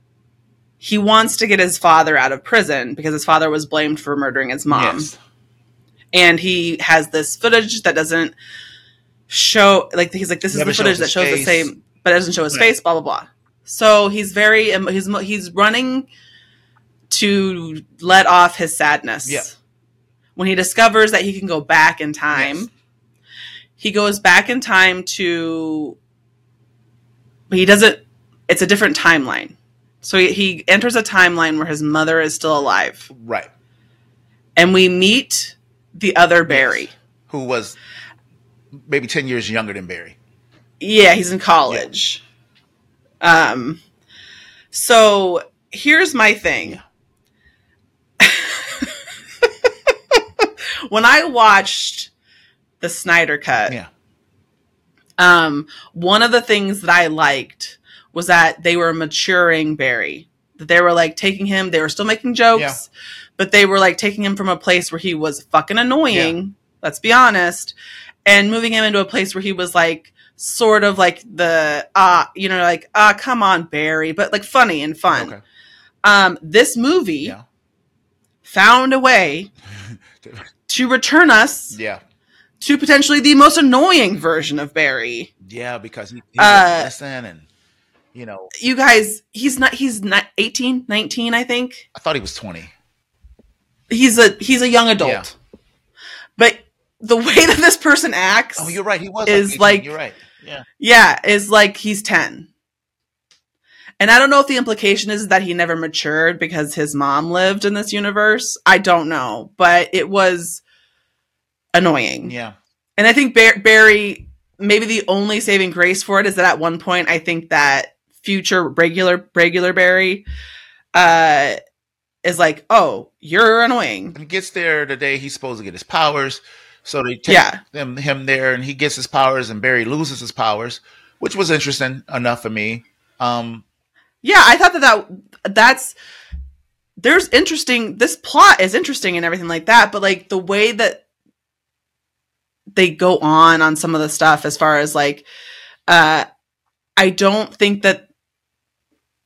he wants to get his father out of prison because his father was blamed for murdering his mom, Yes. and he has this footage that doesn't show like he's like this Never is the shows footage that his shows face. the same but it doesn't show his Right. face blah blah blah so he's very em- he's mo- he's running to let off his sadness Yeah. when he discovers that he can go back in time Yes. he goes back in time to but he doesn't it's a different timeline so he, he enters a timeline where his mother is still alive Right. and we meet the other barry Who was maybe ten years younger than Barry? Yeah, he's in college. Um so here's my thing. when I watched the Snyder cut, Yeah. um one of the things that I liked was that they were maturing Barry. That they were like taking him, they were still making jokes, Yeah. but they were like taking him from a place where he was fucking annoying, let's be honest, and moving him into a place where he was like sort of like the ah, you know, like ah, come on, Barry, but like funny and fun. Okay. Um, this movie Yeah. found a way to return us Yeah. to potentially the most annoying version of Barry. Yeah, because he, he was Uh, missing and you know, You guys, he's not he's not 18, 19, I think. I thought he was twenty. He's a he's a young adult. Yeah. But the way that this person acts Oh, you're right. He was Is 18. like- you're right. Yeah, Yeah, is like he's 10. And I don't know if the implication is that he never matured because his mom lived in this universe. I don't know, but it was annoying. yeah. And I think Bar- Barry, maybe the only saving grace for it is that at one point, I think that future regular regular Barry uh, is like, "Oh, you're annoying." And he gets there the day he's supposed to get his powers. So they take Yeah. him him there, and he gets his powers, and Barry loses his powers, which was interesting enough for me. Um, Yeah, I thought that, that that's there's interesting this plot is interesting and everything like that, but like the way that they go on on some of the stuff as far as like uh I don't think that